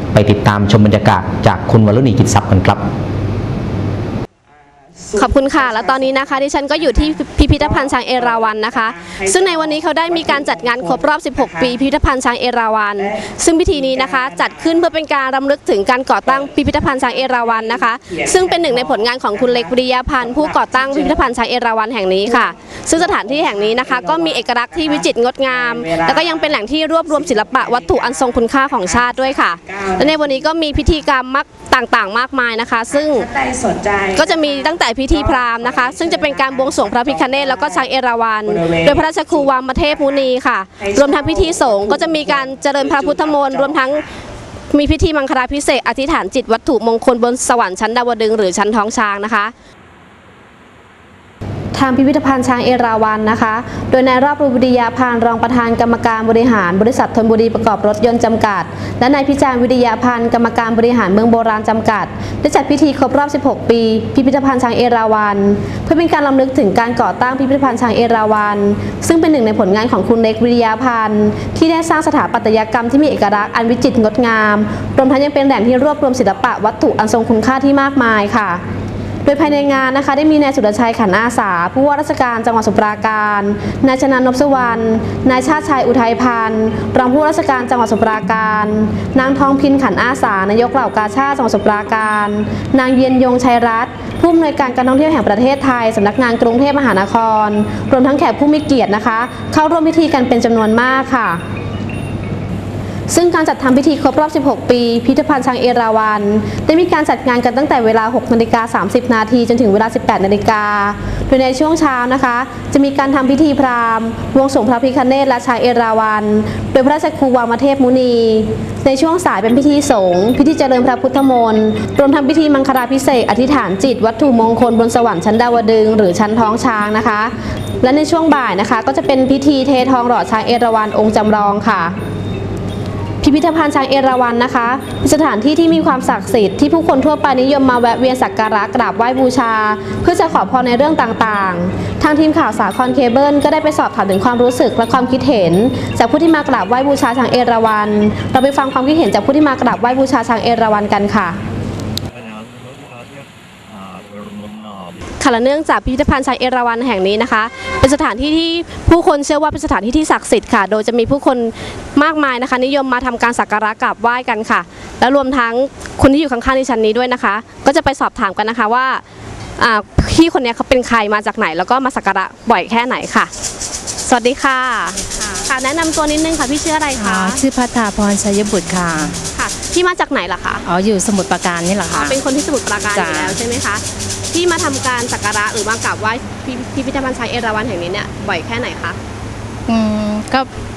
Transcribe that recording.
ไปติดตามชมบรรยากาศจากคุณวรุณีกิจทรัพย์กันครับ ขอบคุณค่ะ และตอนนี้นะคะดิฉันก็อยู่ที่พิพิธภัณฑ์ช้างเอราวัณนะคะ ซึ่งในวันนี้เขาได้มีการจัดงานครบรอบ 16 ปี พิพิธภัณฑ์ช้างเอราวัณซึ่งพิธีนี้นะคะจัดขึ้นเพื่อเป็นการรำลึกถึงการก่อตั้งพิพิธภัณฑ์ช้างเอราวัณนะคะ ซึ่งเป็นหนึ่งในผลงานของคุณเล็กวิริยาพันธ์ผู้ก่อตั้งพิพิธภัณฑ์ช้างเอราวัณแห่งนี้ค่ะ ซึ่งสถานที่แห่งนี้นะคะ ก็มีเอกลักษณ์ที่วิจิตรงดงาม แล้วก็ยังเป็นแหล่งที่รวบรวมศิลปะวัตถุอันทรงคุณค่าของชาติด้วยค่ะ และในวันนี้ก็มีพิธีกรรมมากต่างๆ มากมายนะคะ ซึ่งใครสนใจก็จะมีตั้งแต่พิธีพราหมณ์นะคะ ซึ่งจะเป็นการบวงสรวงพระพิคเนตแล้วก็ช้างเอราวัณโดยพระราชครูวามเทพมุนีค่ะ รวมทั้งพิธีสงฆ์ก็จะมีการเจริญพระพุทธมนต์รวมทั้งมีพิธีมังคลาพิเศษกอธิษฐานจิตวัตถุมงคลบนสวรรค์ชั้นดาวดึงส์หรือชั้นท้องช้างนะคะ ทางพิพิธภัณฑ์ช้างเอราวัณนะคะ โดยนายรอบรูปวิทยาพานรองประธานกรรมการบริหารบริษัทธนบุรีประกอบรถยนต์จำกัด และนายพิจารณ์วิทยาพันธ์กรรมการบริหารเมืองโบราณจำกัด ได้จัดพิธีครบรอบ 16 ปี พิพิธภัณฑ์ช้างเอราวัณเพื่อเป็นการรำลึกถึงการก่อตั้งพิพิธภัณฑ์ช้างเอราวัณซึ่งเป็นหนึ่งในผลงานของคุณเล็กวิทยาพันธ์ที่ได้สร้างสถาปัตยกรรมที่มีเอกลักษณ์อันวิจิตรงดงาม รวมทั้งยังเป็นแหล่งที่รวบรวมศิลปะวัตถุอันทรงคุณค่าที่มากมายค่ะ โดยภายในงานนะคะได้มีนายสุรชัยขันอาสา ผู้ว่าราชการจังหวัดสุปราการ นายชนานพสวรรณ นายชาติชัยอุทัยพันธ์ รองผู้ว่าราชการจังหวัดสุปราการ นางทองพินขันอาสานายกเหล่ากาชาติจังหวัดสุปราการ นางเย็นยงชัยรัตน์ผู้อำนวยการการท่องเที่ยวแห่งประเทศไทยสำนักงานกรุงเทพมหานคร รวมทั้งแขกผู้มีเกียรตินะคะ เข้าร่วมพิธีกันเป็นจำนวนมากค่ะ ซึ่งการจัดทำพิธีครบรอบ 16 ปี พิพิธภัณฑ์ช้างเอราวัณได้มีการจัดงานกันตั้งแต่เวลา 6 นาฬิกา 30 นาทีจนถึงเวลา 18 นาฬิกา โดยในช่วงเช้านะคะ จะมีการทำพิธีพราหมณ์วงสงพระพิคเนตและช้างเอราวัณโดยพระราชครูวามเทพมุนี ในช่วงสายเป็นพิธีสงฆ์พิธีเจริญพระพุทธมนต์รวมทั้งพิธีมังคลาพิเศษอธิษฐานจิต วัตถุมงคลบนสวรรค์ชั้นดาวดึงหรือชั้นท้องช้างนะคะ และในช่วงบ่ายนะคะ ก็จะเป็นพิธีเททองหล่อช้างเอราวัณองค์จำลองค่ะ พิพิธภัณฑ์ช้างเอราวัณนะคะเป็นสถานที่ที่มีความศักดิ์สิทธิ์ที่ผู้คนทั่วไปนิยมมาแวะเวียนสักการะกราบไหว้บูชา เพื่อจะขอพรในเรื่องต่างๆ ทางทีมข่าวสาครเคเบิลก็ได้ไปสอบถามถึงความรู้สึกและความคิดเห็น จากผู้ที่มากราบไหว้บูชาช้างเอราวัณเราไปฟังความคิดเห็นจากผู้ที่มากราบไหว้บูชาช้างเอราวัณกันค่ะ ค่ะและเนื่องจากพิพิธภัณฑ์ชางเอราวัณแห่งนี้นะคะ เป็นสถานที่ที่ผู้คนเชื่อว่าเป็นสถานที่ที่ศักดิ์สิทธิ์ค่ะ โดยจะมีผู้คนมากมายนะคะ นิยมมาทำการสักการะกราบไหว้กันค่ะ และรวมทั้งคนที่อยู่ข้างๆดิฉันนี้ด้วยนะคะ ก็จะไปสอบถามกันนะคะว่าพี่คนนี้เขาเป็นใครมาจากไหน แล้วก็มาสักการะบ่อยแค่ไหนค่ะ สวัสดีค่ะ ค่ะ แนะนำตัวนิดนึงค่ะ พี่ชื่ออะไรอ๋อคะชื่อพัฒนาพรชัยบุตรค่ะ ค่ะ พี่มาจากไหนล่ะคะอ๋อ อยู่สมุทรปราการนี่แหละอ๋อค่ะ เป็นคนที่สมุทรปราการอจ้ะ ยู่แล้วใช่ไหมคะที่มาทำการสักการะหรือมากราบไหว้พิพิพิธภัณฑ์ช้างเอราวัณแห่งนี้เนี่ยบ่อยแค่ไหนคะ อืมก็